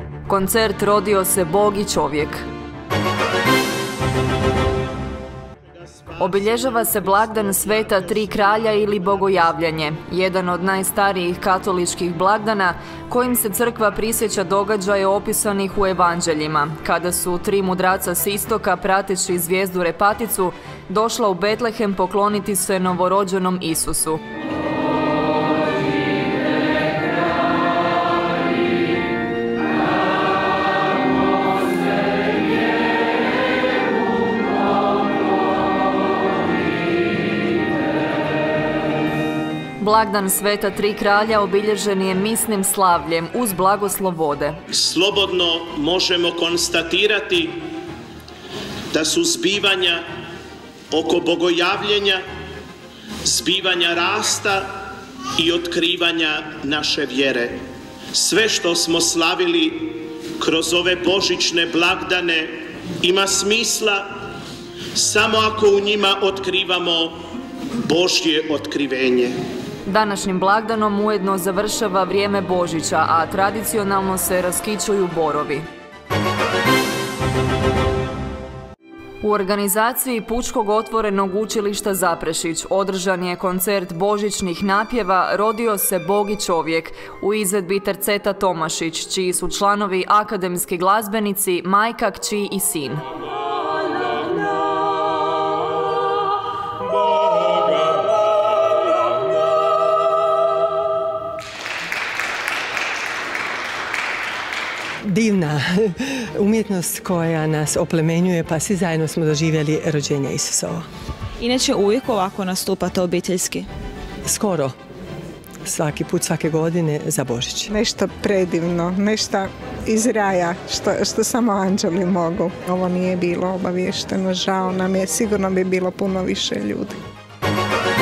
Koncert Rodio se Bog i čovjek. Obilježava se blagdan Sveta Tri Kralja ili Bogojavljanje, jedan od najstarijih katoličkih blagdana kojim se crkva prisjeća događaje opisanih u evanđeljima, kada su tri mudraca s istoka prateći zvijezdu Repaticu došla u Betlehem pokloniti se novorođenom Isusu. Blagdan Sveta Tri Kralja obilježen je misnim slavljem uz blagoslov vode. Slobodno možemo konstatirati da su zbivanja oko bogojavljenja, zbivanja rasta i otkrivanja naše vjere. Sve što smo slavili kroz ove božićne blagdane ima smisla samo ako u njima otkrivamo Božje otkrivenje. Današnjim blagdanom ujedno završava vrijeme Božića, a tradicionalno se raskičuju borovi. U organizaciji Pučkog otvorenog učilišta Zaprešić održan je koncert božićnih napjeva Rodio se Bog i čovjek u izvedbi Terceta Tomašić, čiji su članovi akademski glazbenici Majka, Kći i Sin. Divna umjetnost koja nas oplemenjuje, pa svi zajedno smo doživjeli rođenje Isusova. Inače uvijek ovako nastupate obiteljski? Skoro. Svaki put, svake godine za Božić. Nešto predivno, nešto iz raja, što, što samo anđeli mogu. Ovo nije bilo obavješteno, žao nam je, sigurno bi bilo puno više ljudi.